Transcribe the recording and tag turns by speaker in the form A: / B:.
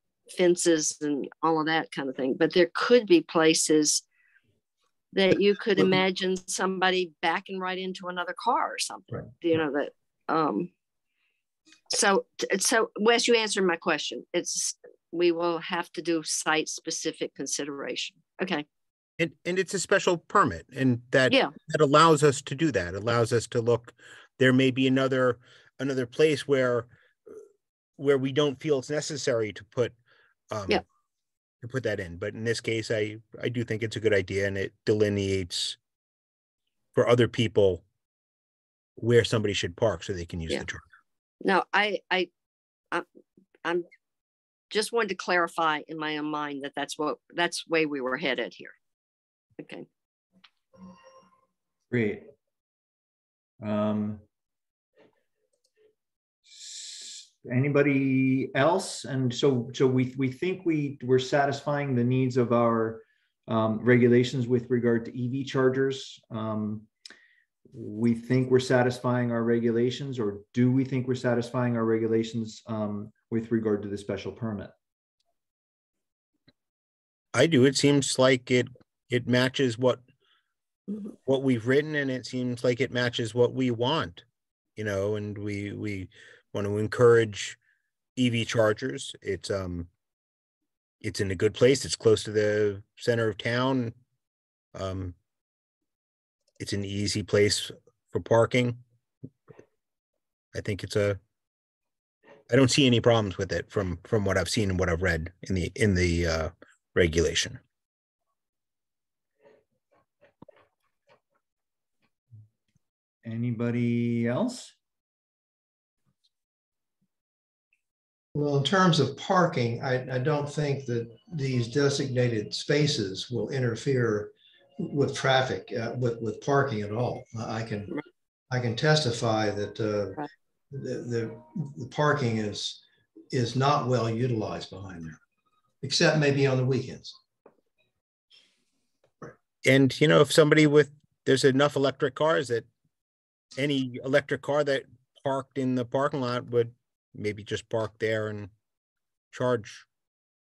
A: fences and all of that kind of thing. But there could be places that you could imagine somebody backing right into another car or something.
B: Right.
A: You know that. Um, so so Wes, you answered my question. It's we will have to do site specific consideration. Okay.
C: And and it's a special permit, and that
A: Yeah.
C: that allows us to do that. Allows us to look. There may be another another place where where we don't feel it's necessary to put um,
A: Yeah.
C: to put that in. But in this case, I I do think it's a good idea, and it delineates for other people where somebody should park so they can use
A: Yeah.
C: the truck.
A: No, I I I- I'm just wanted to clarify in my own mind that that's what that's way we were headed here. Okay.
D: Great. Um, Anybody else? And so, so we, we think we, we're satisfying the needs of our um, regulations with regard to EV chargers. Um, We think we're satisfying our regulations, or do we think we're satisfying our regulations um, with regard to the special permit?
C: I do. It seems like it it matches what
A: Mhm.
C: what we've written, and it seems like it matches what we want. You know, and we we want to encourage EV chargers. It's um it's in a good place. It's close to the center of town. Um, it's an easy place for parking. I think it's a. I don't see any problems with it from from what I've seen and what I've read in the in the uh, regulation.
D: Anybody else?
B: Well, in terms of parking, I, I don't think that these designated spaces will interfere with traffic, uh, with, with parking at all. I can, I can testify that, uh, the, the, the parking is, is not well utilized behind there, except maybe on the weekends.
C: and you know if somebody with there's enough electric cars that any electric car that parked in the parking lot would maybe just park there and charge